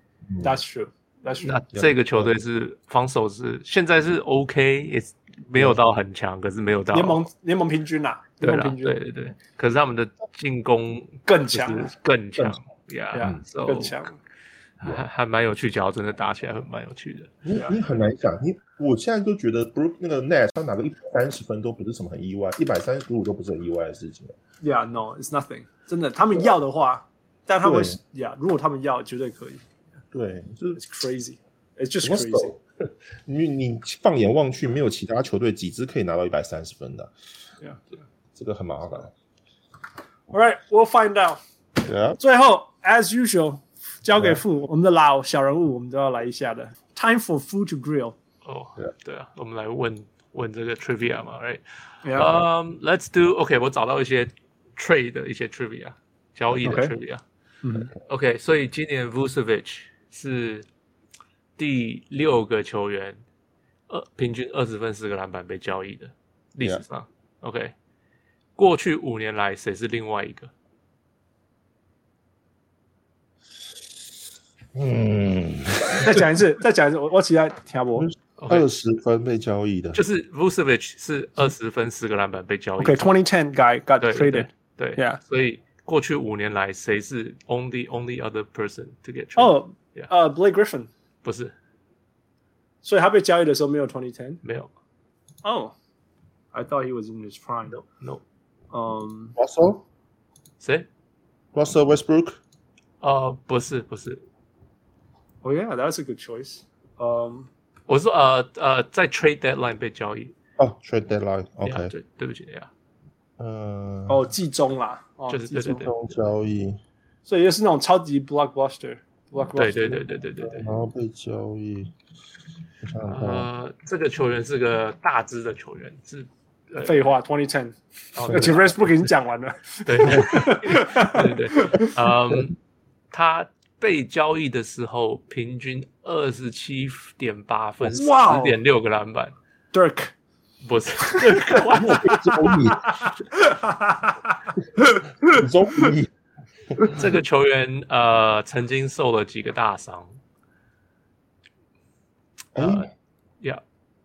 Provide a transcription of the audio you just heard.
嗯 That's true, that's true. 那这个球队是防守是现在是 OK，也是没有到很强，可是没有到联盟联盟平均啦，对联啦盟平，均对对对。可是他们的进攻更就强，是更强呀，Yeah，so 更强。还还蛮有趣，只要真的打起来，很蛮有趣的。你你很难想，你我现在都觉得 Brook 那个 Net 他拿个一百三十分都不是什么很意外，一百三十五都不是很意外的事情。 Yeah, no, it's nothing. 真的，他们要的话，但他们对 Yeah，如果他们要，绝对可以。对，就是 It's crazy, it's just 怎么 crazy. 守？ 你你放眼望去，没有其他球队几支可以拿到一百三十分的， Yeah. 这个很麻烦。 All right, we'll find out. 对啊，最后，as usual，交给 Yeah. 傅，我们的老小人物，我们都要来一下的。Time for food to grill. 哦对啊，对啊，我们来问问这个 trivia 嘛，right？ Yeah. 嗯、l e t s do。OK，我找到一些 trade 的一些 trivia，交易的 OK 区别啊。嗯 OK，所以今年 Vucevic 是第六个球员，二平均二十分四个篮板被交易的历史上。OK，过去五年来谁是另外一个？嗯，再讲一次，再讲一次，我我起来听我。 OK，二十分被交易的就是 Vucevic 是二十分四个篮板被交易的。 OK，2010 guy got 对 traded。对 Yeah 所以过去五年来谁是 only only other person to get traded？哦 Yeah，Oh，呃，Blake Griffin，不是，所以他被交易的时候没有2010。没有哦，I thought he was in his prime。 ，no，嗯， ，Russell 谁？ Russell Westbrook 呃，不是，不是，哦，Yeah，that's a good choice。嗯，我说呃呃，在 trade deadline 被交易。哦，Trade Deadline OK，对，对不起，呀，嗯，哦，季中啦，哦就是季中对对这种交易，所以又是那种超级 blockbuster。对对对对对对对然。后被交易，我想想 看，呃，这个球员是个大只的球员，是对废话，2010，哦，而且 r e s b o o k 已经讲 完了。对对对对，嗯，他被交易的时候平均二十七点八分，十哇哦点六个篮板， Dirk，不是，被交易，终于，这个球员呃曾经受了几个大伤，呃哎，呀，